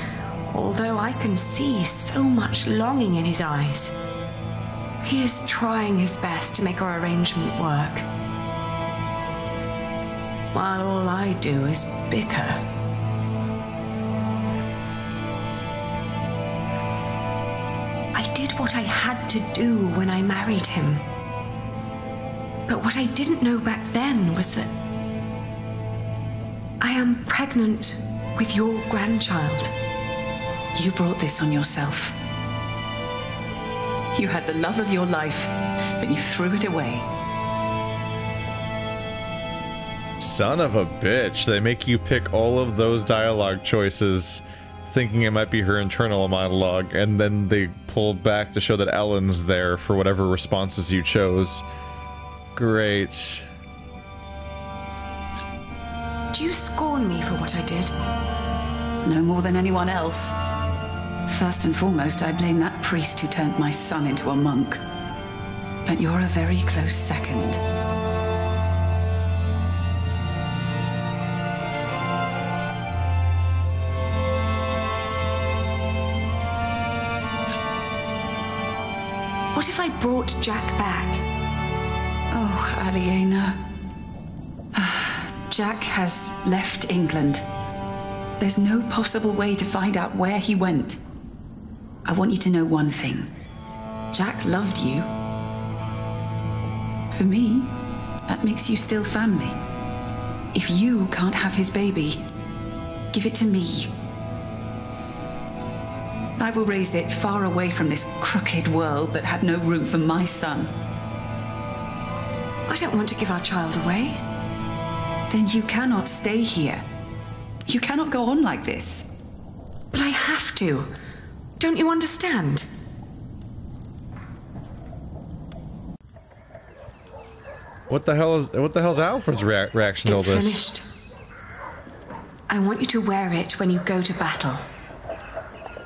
Although I can see so much longing in his eyes. He is trying his best to make our arrangement work. While all I do is bicker. I did what I had to do when I married him. But what I didn't know back then was that I am pregnant with your grandchild. You brought this on yourself. You had the love of your life, but you threw it away. Son of a bitch. They make you pick all of those dialogue choices thinking it might be her internal monologue, and then they pull back to show that Ellen's there for whatever responses you chose. Great. Do you scorn me for what I did? No more than anyone else. First and foremost, I blame that priest who turned my son into a monk. But you're a very close second. Brought Jack back? Oh, Aliena. Jack has left England. There's no possible way to find out where he went. I want you to know one thing. Jack loved you. For me, that makes you still family. If you can't have his baby, give it to me. I will raise it far away from this crooked world that had no room for my son. I don't want to give our child away. Then you cannot stay here. You cannot go on like this. But I have to. Don't you understand? What the hell is what the hell's Alfred's rea reaction to all this? finished. I want you to wear it when you go to battle.